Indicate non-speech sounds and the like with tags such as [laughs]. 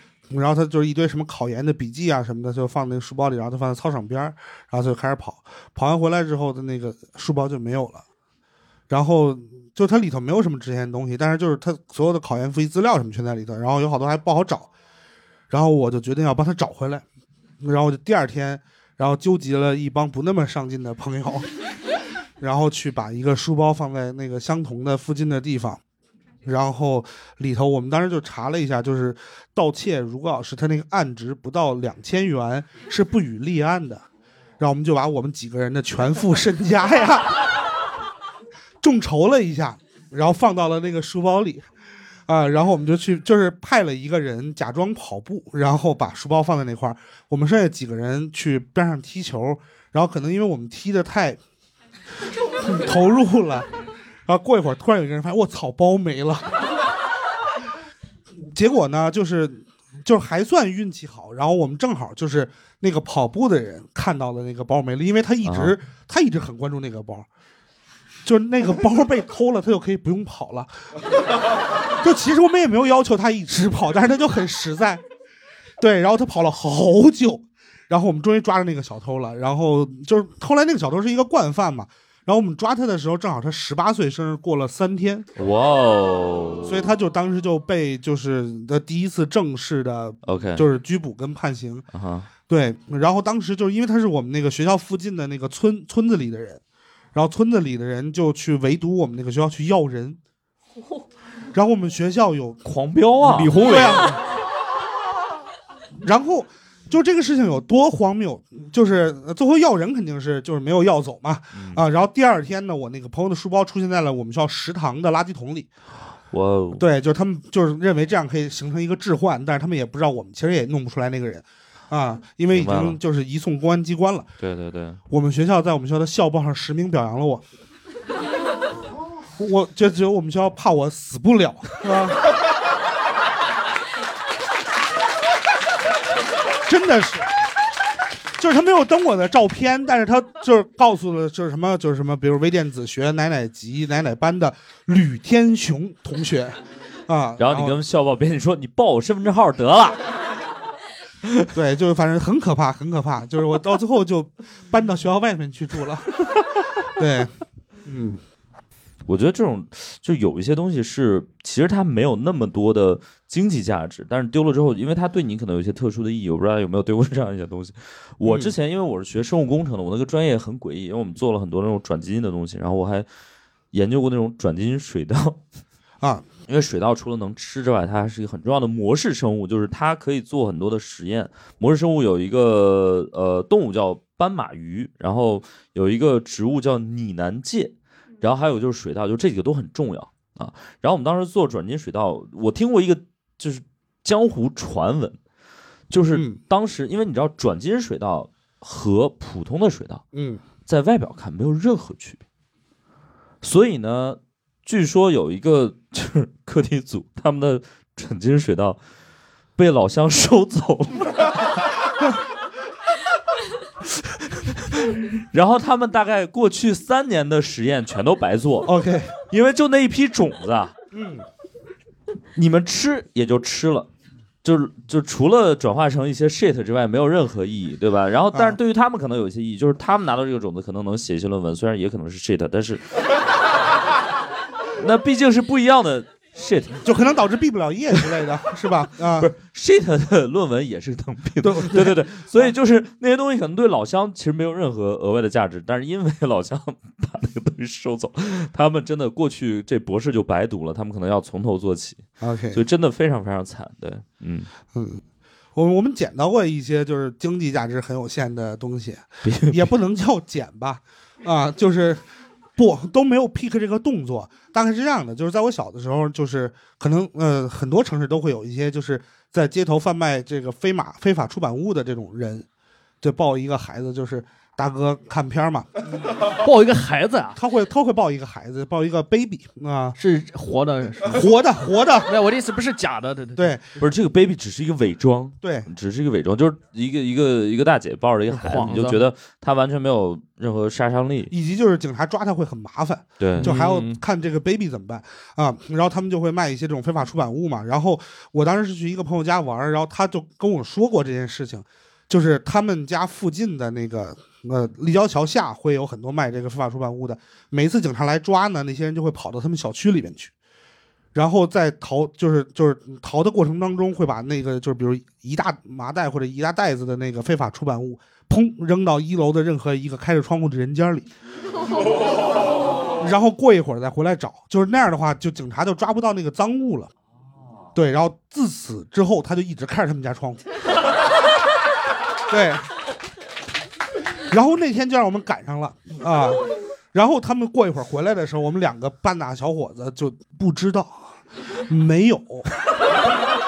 然后他就是一堆什么考研的笔记啊什么的，就放那个书包里，然后就放在操场边儿，然后就开始跑。跑完回来之后的那个书包就没有了，然后就它里头没有什么值钱的东西，但是就是他所有的考研复习资料什么全在里头，然后有好多还不好找，然后我就决定要帮他找回来，然后我就第二天，然后纠集了一帮不那么上进的朋友， [laughs] 然后去把一个书包放在那个相同的附近的地方。然后里头，我们当时就查了一下，就是盗窃，如果要是他那个案值不到两千元，是不予立案的。然后我们就把我们几个人的全副身家呀， [laughs] 众筹了一下，然后放到了那个书包里，啊、然后我们就去，就是派了一个人假装跑步，然后把书包放在那块儿，我们剩下几个人去边上踢球，然后可能因为我们踢的太投入了，然后过一会儿突然有一个人发现，我操，包没了，结果呢，就是。就是还算运气好，然后我们正好就是那个跑步的人看到了那个包没了，因为他一直、他一直很关注那个包，就是那个包被偷了，他就可以不用跑了。 [laughs] 就其实我们也没有要求他一直跑，但是他就很实在。对，然后他跑了好久，然后我们终于抓着那个小偷了。然后就是后来那个小偷是一个惯犯嘛，然后我们抓他的时候正好他十八岁生日过了三天，哇哦，所以他就当时就被就是的第一次正式的 OK 就是拘捕跟判刑。啊哈对，然后当时就是因为他是我们那个学校附近的那个村村子里的人，然后村子里的人就去围堵我们那个学校去要人，然后我们学校 [laughs] 有狂飙啊，宏伟啊，然后就这个事情有多荒谬，就是呃最后要人肯定是就是没有要走嘛，啊，然后第二天呢，我那个朋友的书包出现在了我们学校食堂的垃圾桶里，哇哦，对，就是他们就是认为这样可以形成一个置换，但是他们也不知道我们其实也弄不出来那个人。啊，因为已明白了经就是移送公安机关了。对对对，我们学校在我们学校的校报上实名表扬了我，我就只有我们学校怕我死不了，是吧？真的是，就是他没有登我的照片，但是他就是告诉了就是什么就是什么，比如微电子学奶奶级奶奶班的吕天雄同学啊，然后你跟校报编辑说你报我身份证号得了， [laughs] 对，就是反正很可怕，很可怕。就是我到最后就搬到学校外面去住了。对，嗯，我觉得这种就有一些东西是，其实它没有那么多的经济价值，但是丢了之后，因为它对你可能有一些特殊的意义。我不知道有没有丢过这样一些东西。我之前因为我是学生物工程的，我那个专业很诡异，因为我们做了很多那种转基因的东西，然后我还研究过那种转基因水稻啊，因为水稻除了能吃之外，它还是一个很重要的模式生物，就是它可以做很多的实验。模式生物有一个呃动物叫斑马鱼，然后有一个植物叫拟南芥，然后还有就是水稻，就这几个都很重要啊。然后我们当时做转基因水稻，我听过一个就是江湖传闻，就是嗯当时因为你知道转基因水稻和普通的水稻，嗯，在外表看没有任何区别，所以呢，据说有一个 [laughs] 就是课题组他们的 [laughs] 转基因水稻被老乡收走了。然后他们大概过去三年的实验全都白做了 OK，因为就那一批种子，啊，嗯，你们吃也就吃了，就是就除了转化成一些 shit 之外，没有任何意义，对吧？嗯然后，但是对于他们可能有一些意义，就是他们拿到这个种子，可能能写一些论文，虽然也可能是 shit，[laughs] 但是那毕竟是不一样的 shit，就可能导致毕不了业之类的，是吧？啊，不是 shit 的论文也是能毕，对 [laughs] 对对对，所以就是那些东西可能对老乡其实没有任何额外的价值，但是因为老乡把那个东西收走，他们真的过去这博士就白读了，他们可能要从头做起， OK，所以真的非常非常惨，对，嗯。嗯，我我们捡到过一些就是经济价值很有限的东西，也不能叫捡吧，啊，就是不都没有 pick 这个动作，大概是这样的，就是在我小的时候，就是可能呃很多城市都会有一些就是在街头贩卖这个非马非法出版物的这种人，就抱一个孩子就是。大哥看片儿嘛，抱一个孩子啊，他会他会抱一个孩子，抱一个 baby 啊，是活的，活的活 [laughs] 的，没有我的意思不是假的，对对对不是这个 baby 只是一个伪装，对，只是一个伪装，就是一个一个一个大姐抱着一个孩子，幌你子就觉得她完全没有任何杀伤力。以及就是警察抓他会很麻烦，对，就还要嗯看这个 baby 怎么办啊。然后他们就会卖一些这种非法出版物嘛。然后我当时是去一个朋友家玩儿，然后他就跟我说过这件事情，就是他们家附近的那个呃立交桥下会有很多卖这个非法出版物的。每一次警察来抓呢，那些人就会跑到他们小区里面去。然后在逃，就是就是逃的过程当中，会把那个就是比如一大麻袋或者一大袋子的那个非法出版物，砰扔到一楼的任何一个开着窗户的人间里，然后过一会儿再回来找，就是那样的话，就警察就抓不到那个赃物了。对，然后自此之后，他就一直看着他们家窗户。对，然后那天就让我们赶上了啊。然后他们过一会儿回来的时候，我们两个半大小伙子就不知道，没有。